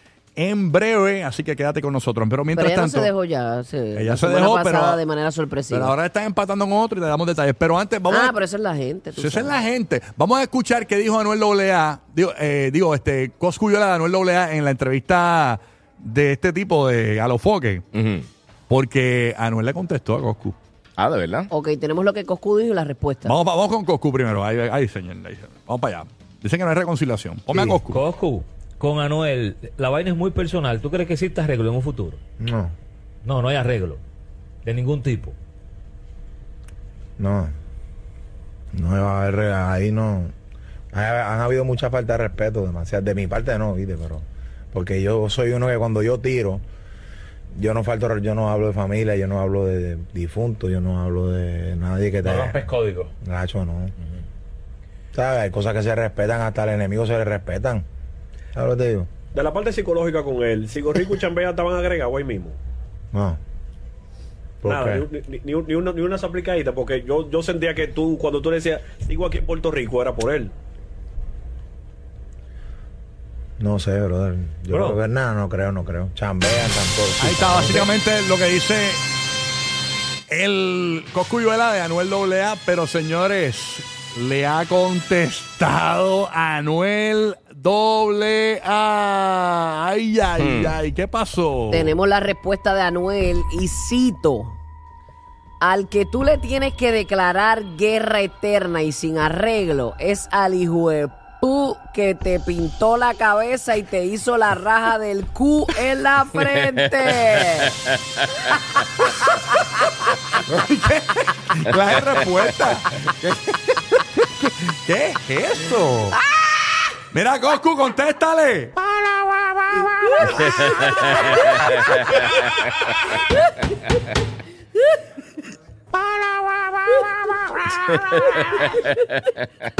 en breve, así que quédate con nosotros. Pero Pero mientras ella no tanto, se dejó ya. Se, Ella la se semana dejó, pasada pero- de manera sorpresiva. pero ahora están empatando con otro y le damos detalles. Pero antes, vamos ah, a... pero esa es la gente. tú Si esa es sabes. la gente. Vamos a escuchar qué dijo Anuel AA, digo, eh, digo este, Coscuyola de Anuel AA en la entrevista de este tipo de Galofoque, Ujú. porque Anuel le contestó a Coscu. Ah, de verdad. Ok, tenemos lo que Coscu dijo y la respuesta. Vamos, pa- vamos con Coscu primero. Ahí, ahí, señor. ahí, señor. Vamos para allá. Dicen que no hay reconciliación. Ponme a Coscu. Coscu, con Anuel, la vaina es muy personal. ¿Tú crees que existe arreglo en un futuro? No, No, no hay arreglo. De ningún tipo. no. No va a haber, ahí no. Ha- Han habido mucha falta de respeto, demasiado. De mi parte no, viste, pero. Porque yo soy uno que cuando yo tiro, yo no falto, yo no hablo de familia, yo no hablo de, difuntos, difunto, yo no hablo de nadie que te. código. Gacho, no. ¿Sabes? Hay cosas que se respetan, hasta al enemigo se le respetan. ¿Sabes lo que te digo? De la parte psicológica con él, si Gorrico y Chambea estaban agregados ahí mismo. No. ¿Por Nada, qué? ni, ni- ni un- ni una, ni una saplicadita, porque yo, yo sentía que tú, cuando tú le decías, sigo aquí en Puerto Rico, era por él. No sé, brother. Yo Bro. creo que- no, no creo, no creo. Chambean tampoco. Ahí está, básicamente lo que dice el Coscuyuela de Anuel AA, pero señores, le ha contestado Anuel AA. Ay, ay, ay, ¿qué pasó? Tenemos la respuesta de Anuel y cito. Al que tú le tienes que declarar guerra eterna y sin arreglo es al hijo de pu que te pintó la cabeza y te hizo la raja del Q en la frente. ¿Cuál es la respuesta? ¿Qué, qué es eso? Mira, Coscu, contéstale.